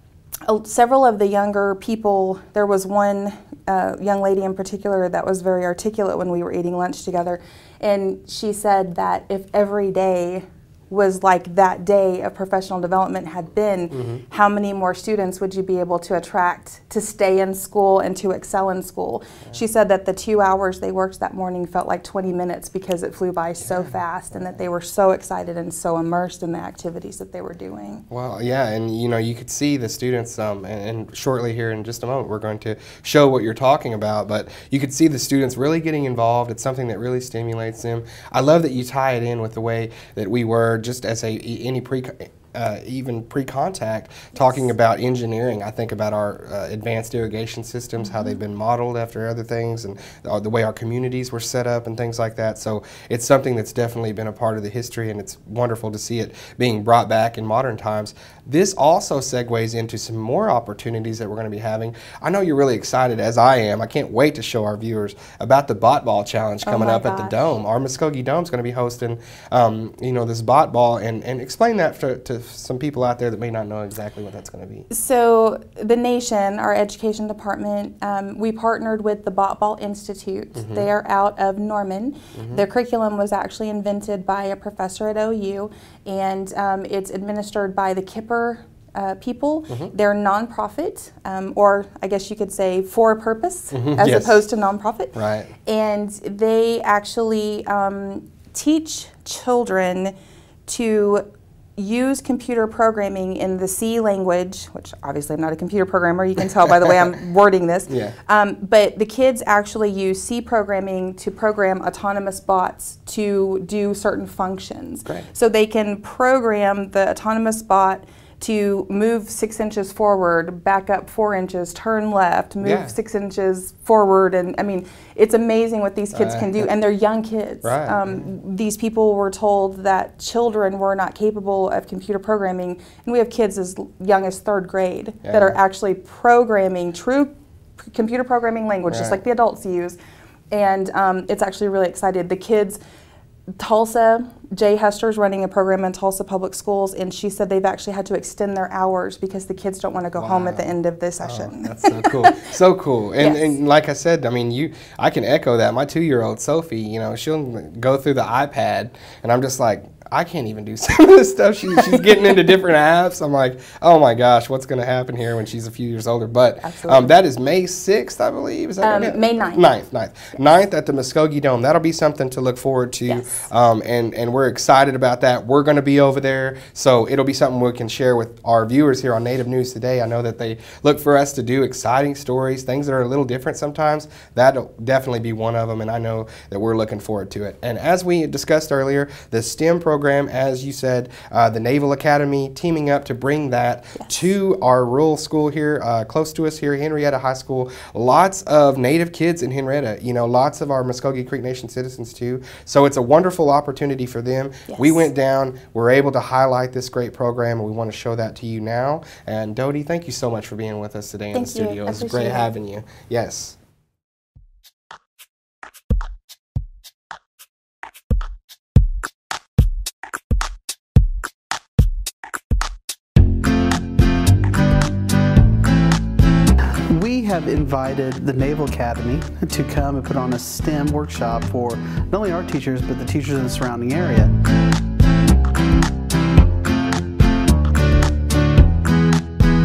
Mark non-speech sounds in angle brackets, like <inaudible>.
several of the younger people, there was one uh, young lady in particular that was very articulate when we were eating lunch together, and she said that if every day was like that day of professional development had been, mm-hmm. how many more students would you be able to attract to stay in school and to excel in school? Yeah. She said that the two hours they worked that morning felt like 20 minutes because it flew by yeah. so fast and that they were so excited and so immersed in the activities that they were doing. Well, yeah, and you know, you could see the students, um, and, and shortly here in just a moment, we're going to show what you're talking about, but you could see the students really getting involved. It's something that really stimulates them. I love that you tie it in with the way that we were just as a any pre uh, even pre-contact, talking about engineering. I think about our uh, advanced irrigation systems, how they've been modeled after other things, and uh, the way our communities were set up and things like that. So it's something that's definitely been a part of the history, and it's wonderful to see it being brought back in modern times. This also segues into some more opportunities that we're going to be having. I know you're really excited, as I am. I can't wait to show our viewers about the Botball Challenge Oh coming my up at the. Dome. Our Muskogee Dome is going to be hosting, um, you know, this Botball, and, and explain that to, to some people out there that may not know exactly what that's going to be. So the nation, our education department, um, we partnered with the Botball Institute. Mhm. They are out of Norman. Mhm. Their curriculum was actually invented by a professor at OU, and um, it's administered by the KIPR. Uh, people, Mhm. they're nonprofit, um, or I guess you could say for a purpose, Mhm, as yes. opposed to nonprofit. Right. And they actually um, teach children to use computer programming in the C language, which obviously I'm not a computer programmer, you can tell by the way I'm <laughs> wording this. Yeah. Um, but the kids actually use C programming to program autonomous bots to do certain functions. Great. So they can program the autonomous bot to move six inches forward, back up four inches, turn left, move Yeah. six inches forward, and I mean, it's amazing what these kids Right. can do, and they're young kids. Right. Um, these people were told that children were not capable of computer programming, and we have kids as young as third grade that are actually programming true computer programming language, just like the adults use, and um, it's actually really excited. The kids. Tulsa, Jay Hester's running a program in Tulsa Public Schools, and she said they've actually had to extend their hours because the kids don't want to go home at the end of the session. Oh, that's so cool. <laughs> so cool. And, Yes. and like I said, I mean, you, I can echo that. My two-year-old Sophie, you know, she'll go through the iPad, and I'm just like, I can't even do <laughs> some of this stuff. She, she's getting into different apps. I'm like, oh my gosh, what's going to happen here when she's a few years older? But um, that is May 6th, I believe. Is that Um? May 9th. 9th, 9th. 9th at the Muskogee Dome. That'll be something to look forward to. Um, and, and we're excited about that. We're going to be over there. So it'll be something we can share with our viewers here on Native News Today. I know that they look for us to do exciting stories, things that are a little different sometimes. That'll definitely be one of them. And I know that we're looking forward to it. And as we discussed earlier, the STEM program, as you said, uh, the Naval Academy teaming up to bring that to our rural school here, uh, close to us here, Henrietta High School. Lots of Native kids in Henrietta, you know, lots of our Muscogee Creek Nation citizens too. So it's a wonderful opportunity for them. We went down, we're able to highlight this great program, and we want to show that to you now. And Dode, thank you so much for being with us today in the you. studio. I It's appreciate great it. having you. Yes. Have invited the Naval Academy to come and put on a STEM workshop for not only our teachers, but the teachers in the surrounding area.